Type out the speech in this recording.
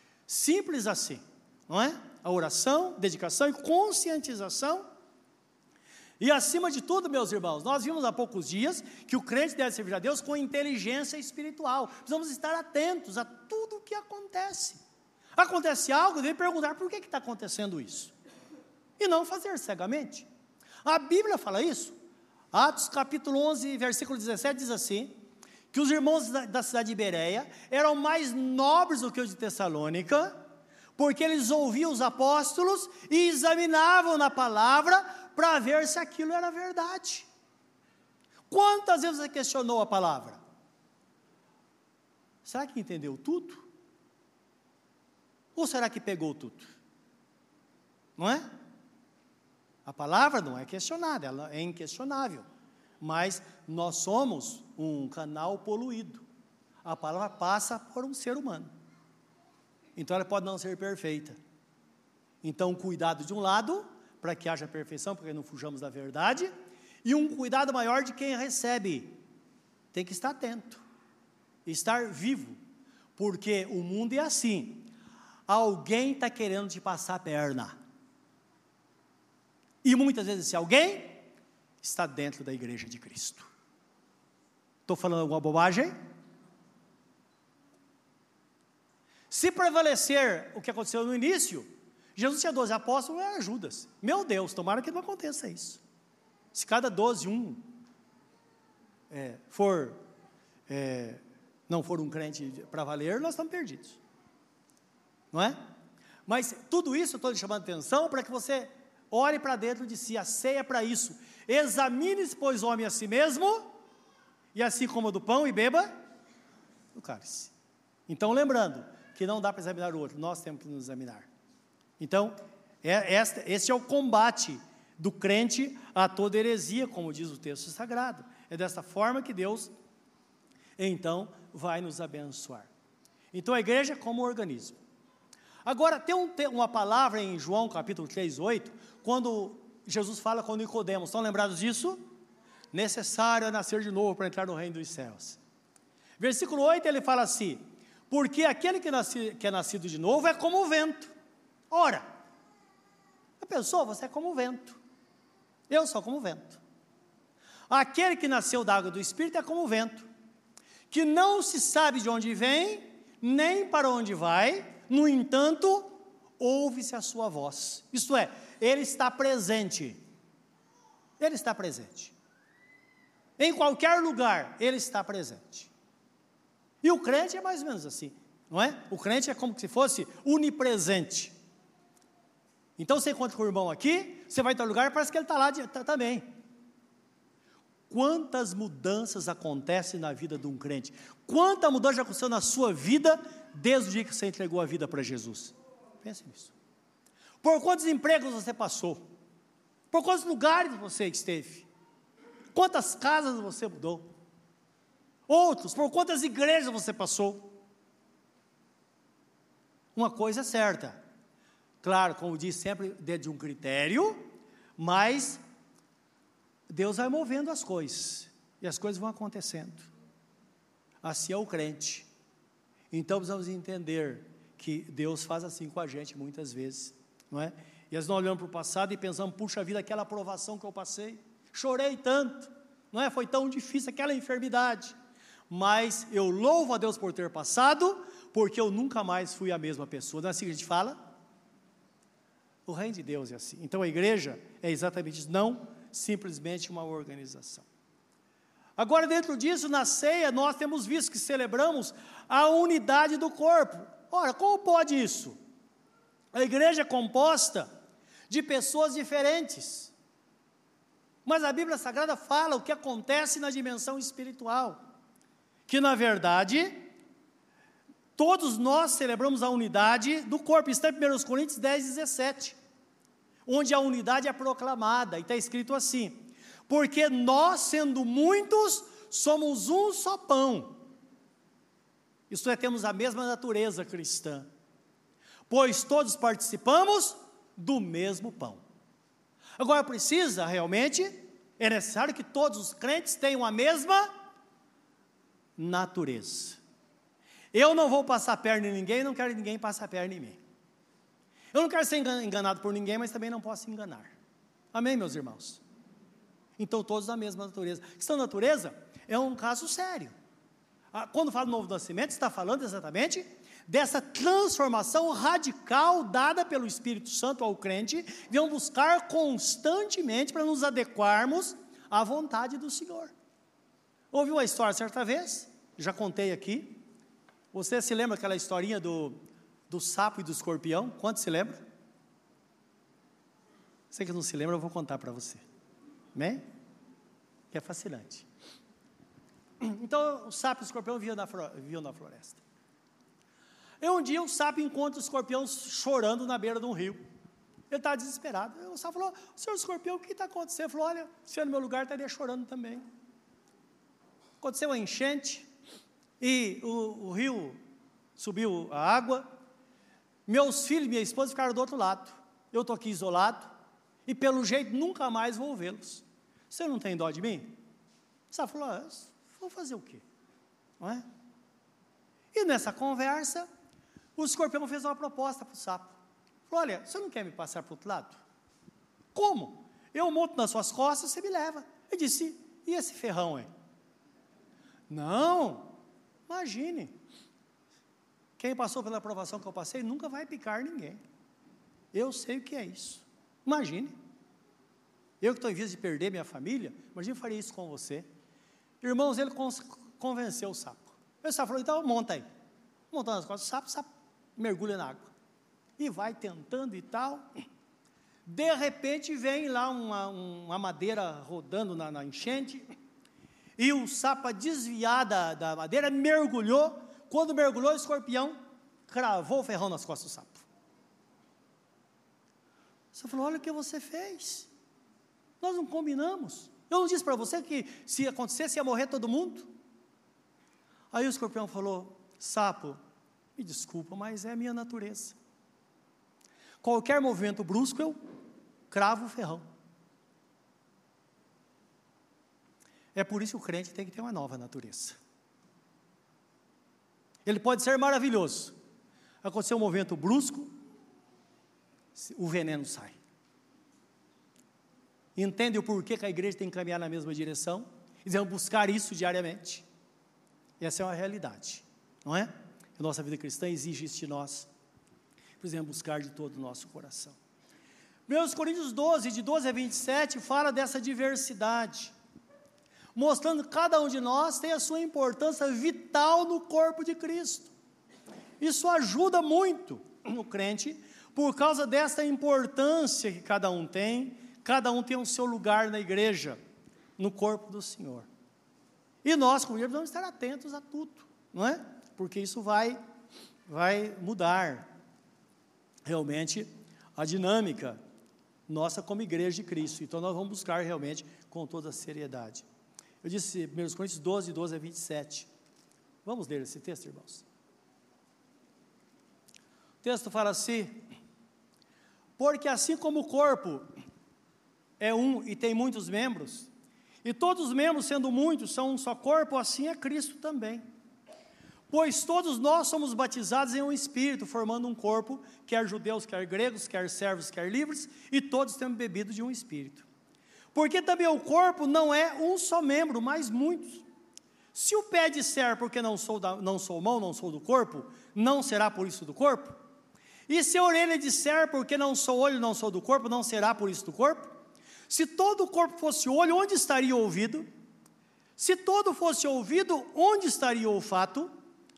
Simples assim, não é? A oração, dedicação e conscientização e acima de tudo, meus irmãos, nós vimos há poucos dias que o crente deve servir a Deus com inteligência espiritual. Precisamos estar atentos a tudo o que acontece. Acontece algo, deve perguntar por que está acontecendo isso. E não fazer cegamente. A Bíblia fala isso. Atos capítulo 11, versículo 17 diz assim: que os irmãos da, da cidade de Bereia eram mais nobres do que os de Tessalônica, porque eles ouviam os apóstolos e examinavam na palavra para ver se aquilo era verdade. Quantas vezes você questionou a palavra? Será que entendeu tudo? Ou será que pegou tudo? Não é? A palavra não é questionada, ela é inquestionável. Mas nós somos um canal poluído. A palavra passa por um ser humano. Então ela pode não ser perfeita. Então, cuidado de um lado para que haja perfeição, para que não fujamos da verdade, e um cuidado maior de quem recebe. Tem que estar atento, estar vivo, porque o mundo é assim. Alguém está querendo te passar a perna. E muitas vezes esse alguém está dentro da igreja de Cristo. Estou falando alguma bobagem? Se prevalecer o que aconteceu no início, Jesus tinha 12 apóstolos, era Judas. Meu Deus, tomara que não aconteça isso. Se cada 12, um é, for, é, não for um crente para valer, nós estamos perdidos. não é? Mas tudo isso eu estou lhe chamando atenção para que você olhe para dentro de si, a ceia para isso. Examine-se, pois, homem a si mesmo, e assim como do pão, e beba do cálice. Então, lembrando que não dá para examinar o outro, nós temos que nos examinar. Então, é, esse é o combate do crente a toda heresia, como diz o texto sagrado. É dessa forma que Deus, então, vai nos abençoar. Então, a igreja é como organismo. Agora, tem, um, uma palavra em João capítulo 3, 8, quando Jesus fala com Nicodemos, estão lembrados disso? Necessário é nascer de novo para entrar no reino dos céus. Versículo 8 ele fala assim: Porque aquele que, nasce, que é nascido de novo é como o vento. Ora, a pessoa, você é como o vento. Eu sou como o vento. Aquele que nasceu da água do Espírito é como o vento, que não se sabe de onde vem, nem para onde vai, no entanto, ouve-se a sua voz. Isto é, ele está presente. Ele está presente. Em qualquer lugar, ele está presente. E o crente é mais ou menos assim, não é? O crente é como se fosse onipresente. Então você encontra com o irmão aqui, você vai em tal lugar, parece que ele está lá de, tá, também. Quantas mudanças acontecem na vida de um crente? Quanta mudança aconteceu na sua vida desde o dia que você entregou a vida para Jesus? Pense nisso. Por quantos empregos você passou? Por quantos lugares você esteve? Quantas casas você mudou? Outros, por quantas igrejas você passou? Uma coisa é certa, claro, como diz sempre, dentro de um critério, mas Deus vai movendo as coisas, e as coisas vão acontecendo. Assim é o crente. Então precisamos entender que Deus faz assim com a gente muitas vezes, não é? E nós olhamos para o passado e pensamos, puxa vida, aquela aprovação que eu passei, chorei tanto, não é? Foi tão difícil aquela enfermidade. Mas eu louvo a Deus por ter passado, porque eu nunca mais fui a mesma pessoa. Não é assim que a gente fala? O reino de Deus é assim. Então a igreja é exatamente isso, não simplesmente uma organização. Agora, dentro disso, na ceia, nós temos visto que celebramos a unidade do corpo. Ora, como pode isso? A igreja é composta de pessoas diferentes. Mas a Bíblia Sagrada fala o que acontece na dimensão espiritual. Que, na verdade, todos nós celebramos a unidade do corpo. Está em 1 Coríntios 10, 17. Onde a unidade é proclamada. E está escrito assim: Porque nós, sendo muitos, somos um só pão isto é, temos a mesma natureza cristã, pois todos participamos do mesmo pão. Agora precisa realmente, é necessário que todos os crentes tenham a mesma natureza. Eu não vou passar a perna em ninguém, não quero que ninguém passe a perna em mim. Eu não quero ser enganado por ninguém, mas também não posso enganar. Amém, meus irmãos? Então, todos da mesma natureza. Questão natureza é um caso sério. Ah, quando fala do novo nascimento, está falando exatamente dessa transformação radical dada pelo Espírito Santo ao crente, vão buscar constantemente para nos adequarmos à vontade do Senhor. Ouviu uma história certa vez? Já contei aqui. Você se lembra aquela historinha do, do sapo e do escorpião? Quanto se lembra? Você que não se lembra, eu vou contar para você. Né? Que é fascinante. Então o sapo e o escorpião viviam na, viviam na floresta. E um dia o sapo encontra o escorpião chorando na beira de um rio. Ele está desesperado. O sapo falou: Senhor escorpião, o que está acontecendo? Ele falou: Olha, se no meu lugar estaria chorando também. Aconteceu uma enchente e o, o rio subiu a água. Meus filhos e minha esposa ficaram do outro lado. Eu estou aqui isolado e pelo jeito nunca mais vou vê-los. Você não tem dó de mim? Sapo falou: ah, Vou fazer o quê? Não é? E nessa conversa, o escorpião fez uma proposta para o sapo. Falou: Olha, você não quer me passar para o outro lado? Como? Eu monto nas suas costas, você me leva. Ele disse: E esse ferrão, hein? Não, imagine. Quem passou pela aprovação que eu passei nunca vai picar ninguém. Eu sei o que é isso. Imagine. Eu que estou em vez de perder minha família, imagine eu faria isso com você. Irmãos, ele convenceu o sapo. O sapo falou, então monta aí. Montou nas costas do sapo, o sapo mergulha na água. e vai tentando e tal. De repente vem lá uma, uma madeira rodando na, na, enchente, e o sapo desviada da, da madeira mergulhou. Quando mergulhou, o escorpião cravou o ferrão nas costas do sapo. Você falou: Olha o que você fez. Nós não combinamos. Eu não disse para você que se acontecesse ia morrer todo mundo? Aí o escorpião falou: Sapo, me desculpa, mas é a minha natureza. Qualquer movimento brusco eu cravo o ferrão. É por isso que o crente tem que ter uma nova natureza. Ele pode ser maravilhoso. Aconteceu um movimento brusco, o veneno sai. Entende o porquê que a igreja tem que caminhar na mesma direção? E devemos buscar isso diariamente. Essa é uma realidade, não é? A nossa vida cristã exige isso de nós. Precisamos buscar de todo o nosso coração. 1 Coríntios 12, de 12 a 27, fala dessa diversidade, mostrando que cada um de nós tem a sua importância vital no corpo de Cristo. Isso ajuda muito no crente, por causa dessa importância que cada um tem, cada um tem o seu lugar na igreja, no corpo do Senhor. E nós, como igreja, precisamos estar atentos a tudo, não é? Porque isso vai, vai mudar realmente a dinâmica nossa como igreja de Cristo. Então nós vamos buscar realmente com toda a seriedade. Eu disse 1 Coríntios 12, 12 a 27. Vamos ler esse texto, irmãos. O texto fala assim: Porque assim como o corpo é um e tem muitos membros, e todos os membros, sendo muitos, são um só corpo, assim é Cristo também. Pois todos nós somos batizados em um espírito, formando um corpo, quer judeus, quer gregos, quer servos, quer livres, e todos temos bebido de um espírito. Porque também o corpo não é um só membro, mas muitos. Se o pé disser, porque não sou, da, não sou mão, não sou do corpo, não será por isso do corpo? E se a orelha disser, porque não sou olho, não sou do corpo, não será por isso do corpo? Se todo o corpo fosse olho, onde estaria o ouvido? Se todo fosse ouvido, onde estaria o olfato?